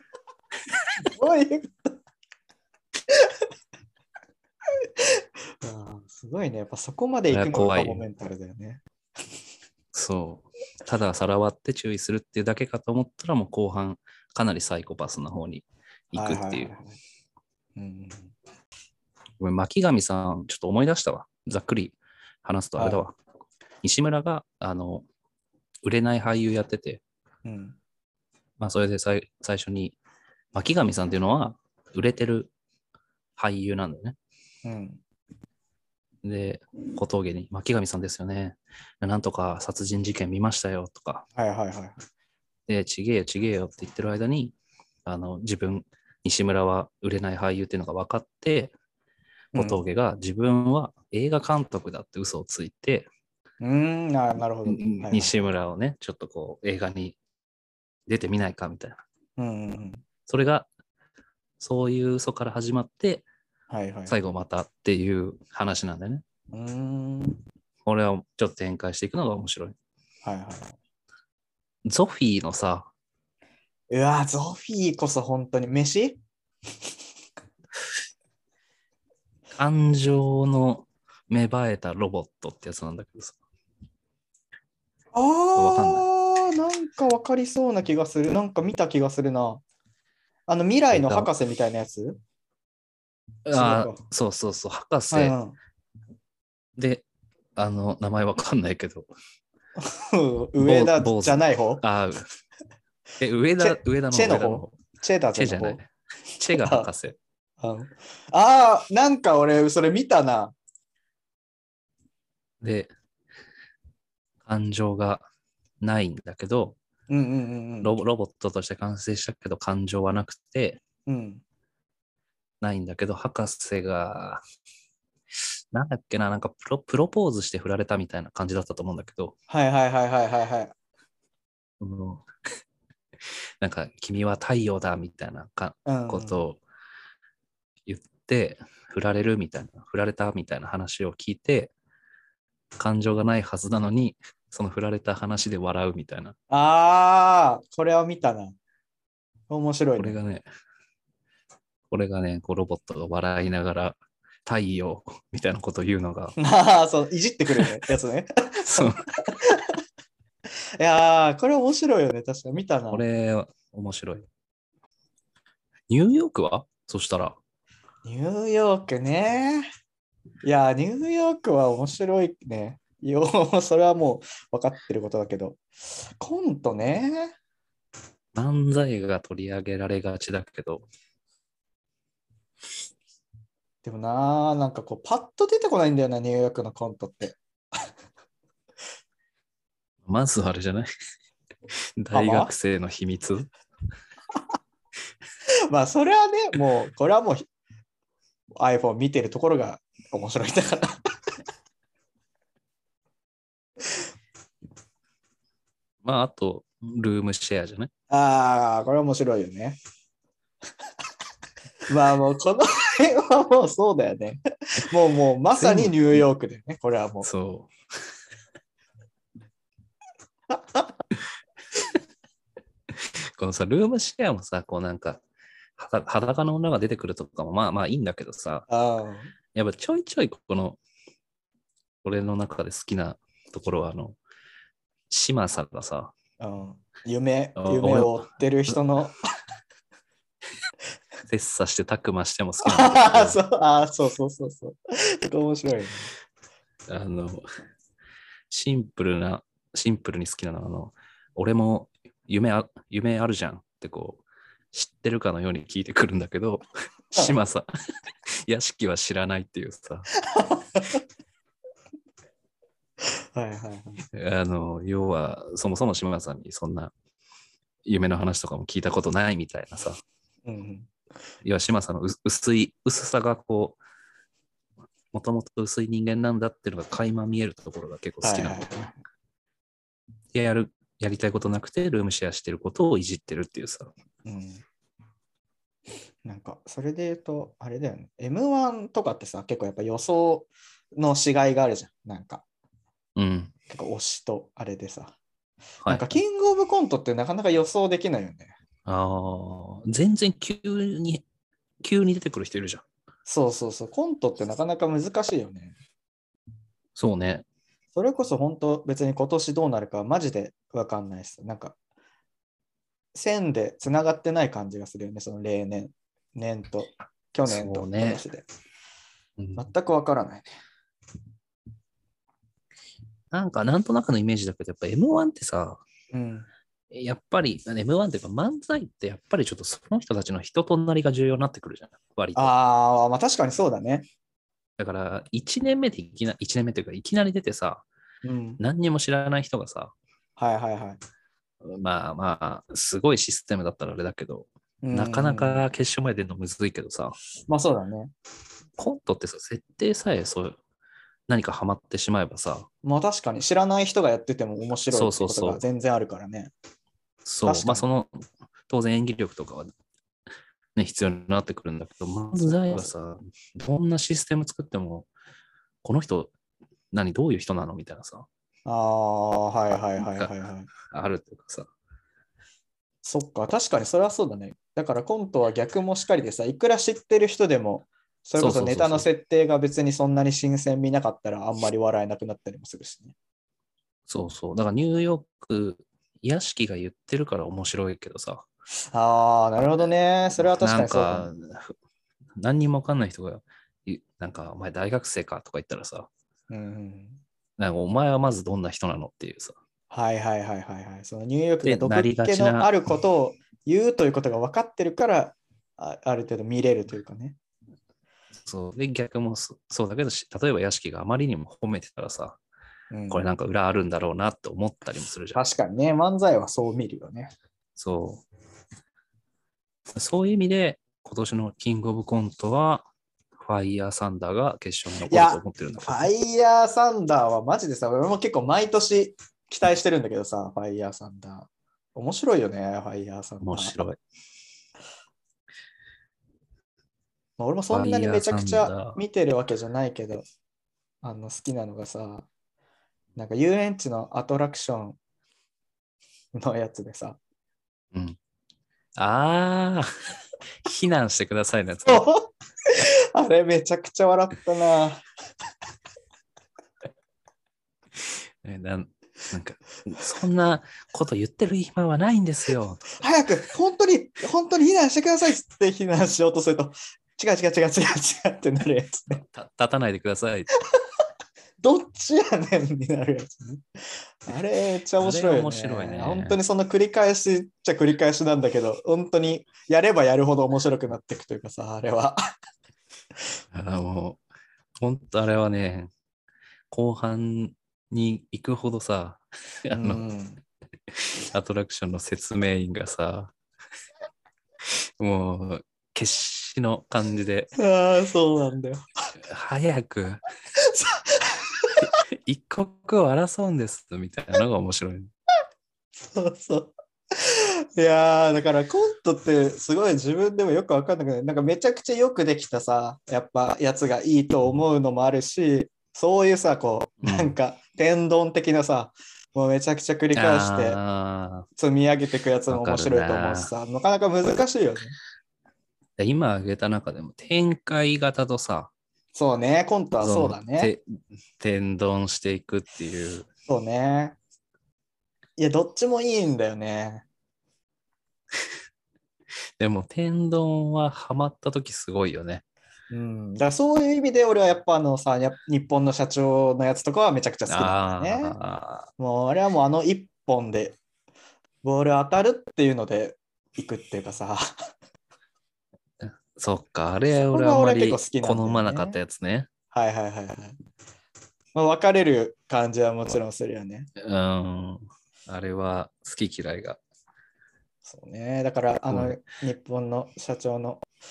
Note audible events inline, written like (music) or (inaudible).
ういうこと (laughs) あーすごいね。やっぱそこまで行くの怖がいカモメンタルだよね。そうたださらわって注意するっていうだけかと思ったらもう後半かなりサイコパスの方に行くっていはうははは。うんごめん巻上さんちょっと思い出したわざっくり話すとあれだわ、西村があの売れない俳優やっててうん。うん。まあ、それでさい最初に、巻上さんっていうのは、売れてる俳優なんだよね。うん。で、小峠に、巻上さんですよね。なんとか殺人事件見ましたよとか、はいはいはい。で、ちげえよちげえよって言ってる間に、あの、自分、西村は売れない俳優っていうのが分かって、小峠が自分は映画監督だって嘘をついて、うん。うーんあーなるほど。はいはい西村をね、ちょっとこう、映画に出てみないかみたいな。うんうんうん。それが、そういう嘘から始まって、はいはい。最後またっていう話なんだよね。うーん。これをちょっと展開していくのが面白い。はいはい。ゾフィーのさ、うわー、ゾフィーこそ本当に飯感情の芽生えたロボットってやつなんだけどさ、あわかんー、なんかわかりそうな気がする。なんか見た気がするな。あの未来の博士みたいなやつうかあーそうそうそう、博士、はいはいで、あの、名前わかんないけど、うん上田坊主じゃない方 (laughs) あーえ、上田、上田のチェの上田方チェダチェーじズゃのない方。チェが博士。うんああ、なんか俺、それ見たな。で、感情がないんだけど、うんうんうんうん。ロボロボットとして完成したけど感情はなくて、うん。ないんだけど、博士が、なんだっけな、なんかプロプロポーズして振られたみたいな感じだったと思うんだけど、はいはいはいはいはいはい。その (laughs) なんか君は太陽だみたいなかうん、ことを言って、振られるみたいな、振られたみたいな話を聞いて、感情がないはずなのに、その振られた話で笑うみたいな。ああ、これを見たな。面白い、、これがね、これがね、こうロボットが笑いながら、太陽 (laughs) みたいなことを言うのがああ、 (laughs) そう、いじってくるねやつね。そういやー、これ面白いよね。確か見たな。これ、面白い。ニューヨークはそしたら、ニューヨークね。いやー、ニューヨークは面白いね。よう、それはもう分かってることだけど。コントね。漫才が取り上げられがちだけど、でもなー、なんかこう、パッと出てこないんだよな、ニューヨークのコントって。 (laughs) まずあれじゃない (laughs) 大学生の秘密まあ、それはね、もう、これはもう、iPhone 見てるところが面白いんだから。 (laughs) まあ、あと、ルームシェアじゃないああ、これ面白いよね。 (laughs) まあもうこの辺はもうそうだよね。 (laughs) もうもうまさにニューヨークだよね、これはもう。そう。このさ、ルームシェアもさ、こうなんか、裸裸の女が出てくるとかも、まあまあいいんだけどさ、あやっぱちょいちょいこの、俺の中で好きなところは、あの、嶋佐がさ、あ、うん、夢、あ夢を追ってる人の。切磋してたくましても好きなんだああ、けど (laughs) そう、ああ、そうそうそうそう。 (laughs) これ面白いね。あの、シンプルな、シンプルに好きなのは、あの、俺も夢あ夢あるじゃんってこう、知ってるかのように聞いてくるんだけど、島さ、 (laughs) 屋敷は知らないっていうさ、はいはいはい。あの、要は、そもそも島さんにそんな夢の話とかも聞いたことないみたいなさ、うんうん、要は島さんの薄薄い、薄さがこう、もともと薄い人間なんだっていうのが垣間見えるところが結構好きなの。はいはいはいでやる、やりたいことなくて、ルームシェアしてることをいじってるっていうさ。うんなんかそれで言うとあれだよね M1 とかってさ結構やっぱ予想のしがいがあるじゃんなんかうん。結構推しとあれでさはなんいか。キングオブコントってなかなか予想できないよね。ああ、全然急に、急に出てくる人いるじゃん。そうそうそう、コントってなかなか難しいよね。そうね。それこそ本当別に今年どうなるかはマジでわかんないです。なんか線でつながってない感じがするよね、その例年、年と去年とそう今ね年で。うん全くわからないね。なんか、なんとなくのイメージだけど、やっぱ M1 ってさ、うん。やっぱり、M1 っていうか漫才って、やっぱりちょっとその人たちの人となりが重要になってくるじゃん。割と。ああ、まあ確かにそうだね。だから、1年目でいきな、一年目というか、いきなり出てさ、うん。何にも知らない人がさ、はいはいはい。まあまあ、すごいシステムだったらあれだけど、うんなかな。か決勝まで出るのむずいけどさ、まあそうだね。コントってさ、設定さえそう何かハマってしまえばさ、まあ確かに知らない人がやってても面白いってそうこそうとそがう全然あるからね。そう確か、にまあその、当然演技力とかは、ね、必要になってくるんだけど、漫才はさ、どんなシステム作っても、この人、何、どういう人なのみたいなさ、ああ、はいはいはいはいはい。あるっていうかさ、そっか、確かにそれはそうだね。だからコントは逆もしかりでさ、いくら知ってる人でも、それこそそうそうそうそうネタの設定が別にそんなに新鮮味なかったらあんまり笑えなくなったりもするしね。そうそう、だからニューヨーク、屋敷が言ってるから面白いけどさ、ああ、なるほどね。それは確かなんにそうだねか、ふ何にもわかんない人が、いなんか、お前大学生かとか言ったらさ、うんうん。なんかお前はまずどんな人なのっていうさ、はいはいはいはいはい。そのニューヨークででなり毒が気ちなのあることを言うということが分かってるから、あある程度見れるというかね。そう。で、逆もそそうだけどし、例えば屋敷があまりにも褒めてたらさ、うんこれなんか裏あるんだろうなって思ったりもするじゃん。確かにね、漫才はそう見るよね。そう。そういう意味で、今年のキングオブコントは、ファイヤーサンダーが決勝に残ると思ってるんだフ。ァイヤーサンダーはマジでさ、俺も結構毎年期待してるんだけどさ、ファイヤーサンダー。面白いよね、ファイヤーサンダー。面白い。まあ、俺もそんなにめちゃくちファイヤーサンダゃー見てるわけじゃないけど、あの好きなのがさ、なんか遊園地のアトラクションのやつでさ、うん。ああ、避難してくださいのやつ。 (laughs) あれめちゃくちゃ笑ったな。ねなんなんか、そんなこと言ってる暇はないんですよ。早く、本当に、本当に避難してくださいっつって避難しようとすると、違う違う違う違う違うってなるやつね。た立たないでください。どっちやねんになるやつね。あれ、めっちゃ面白い、あね。れ面白いね本当にその繰り返しっちゃ繰り返しなんだけど、本当にやればやるほど面白くなっていくというかさ、あれ (laughs) は。あのもう、本当あれはね、後半に行くほどさ、あの、うんアトラクションの説明員がさ、もう、決死の感じで、ああ、そうなんだよ。早く、一刻を争うんです、みたいなのが面白い。そうそう。いやーだからコントってすごい自分でもよく分かんなくないなんかめちゃくちゃよくできたさやっぱやつがいいと思うのもあるしそういうさこううんなんか天丼的なさ、もうめちゃくちゃ繰り返してあ積み上げていくやつも面白いと思うしさなかなか難しいよねー今挙げた中でも、展開型とさ、そうねコントはそうだのね。て天丼していくっていう、そうねいやどっちもいいんだよねでも天丼はハマった時すごいよね。うん、だからそういう意味で俺はやっぱあのさや日本の社長のやつとかはめちゃくちゃ好きなんだよね。ああ、もうあれはもうあの一本でボール当たるっていうので行くっていうかさそっか、あれそこ俺があんま俺り結構好きなんだよね好まなかったやつね。はいはいはいはい。まあ、分かれる感じはもちろんするよね。うん。あれは好き嫌いが。そうね。だからあうのん日本の社長の